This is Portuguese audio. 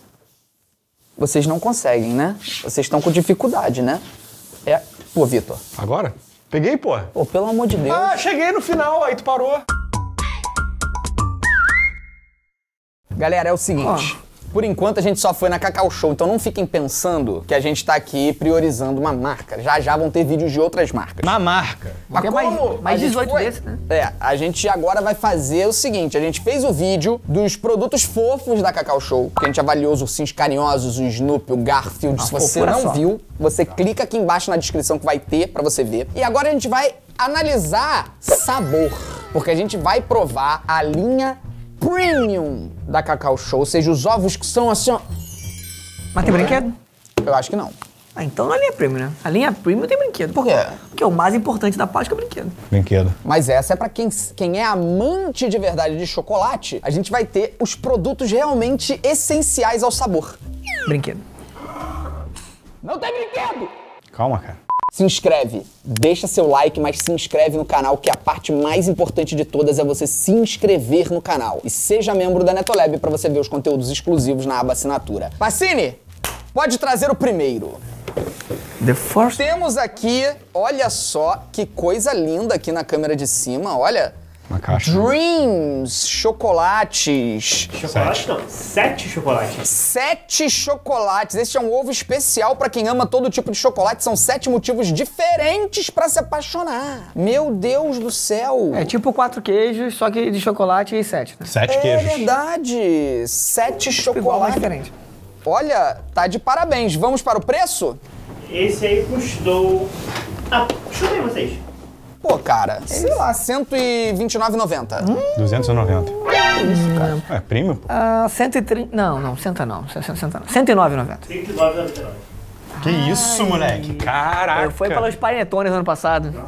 Vocês não conseguem, né? Vocês estão com dificuldade, né? É... Pô, Vitor, Agora? Peguei, pô. pô, pelo amor de Deus. Ah, cheguei no final, aí tu parou. Galera, é o seguinte. Por enquanto a gente só foi na Cacau Show, então não fiquem pensando que a gente tá aqui priorizando uma marca. Já já vão ter vídeos de outras marcas. Na marca. Mas mais- como mais a gente 18 foi- desses, né? É, a gente agora vai fazer o seguinte: a gente fez o vídeo dos produtos fofos da Cacau Show, que a gente avaliou os ursinhos carinhosos, o Snoopy, o Garfield. Se você não só. viu, você clica aqui embaixo na descrição que vai ter pra você ver. E agora a gente vai analisar sabor, porque a gente vai provar a linha premium da Cacau Show, ou seja, os ovos que são assim, ó. Mas tem brinquedo? Eu acho que não. Ah, então não é linha premium, né? A linha premium tem brinquedo. Por quê? Porque o mais importante da Páscoa é brinquedo. Brinquedo. Mas essa é pra quem, quem é amante de verdade de chocolate. A gente vai ter os produtos realmente essenciais ao sabor. Brinquedo. Não tem brinquedo! Calma, cara. Se inscreve, deixa seu like, mas se inscreve no canal, que a parte mais importante de todas é você se inscrever no canal. E seja membro da Netolab pra você ver os conteúdos exclusivos na aba assinatura. Pacini, pode trazer o primeiro. Temos aqui, olha só que coisa linda aqui na câmera de cima, olha. Uma caixa. Dreams, chocolates. Chocolate não, sete chocolates. Sete chocolates. Este é um ovo especial pra quem ama todo tipo de chocolate. São sete motivos diferentes pra se apaixonar. Meu Deus do céu. É tipo quatro queijos, só que de chocolate e sete, né? Sete É queijos. verdade. Sete Igual, chocolates. diferente. Olha, tá de parabéns. Vamos para o preço? Esse aí custou. Ah, chutem vocês. Pô, cara, sei lá, 129,90. 290. É, premium, pô. Ah, 130. Não, não, senta não. Senta, senta não. 109,90. 29,99. Que isso, moleque. Caraca. Eu fui pelos panetones ano passado.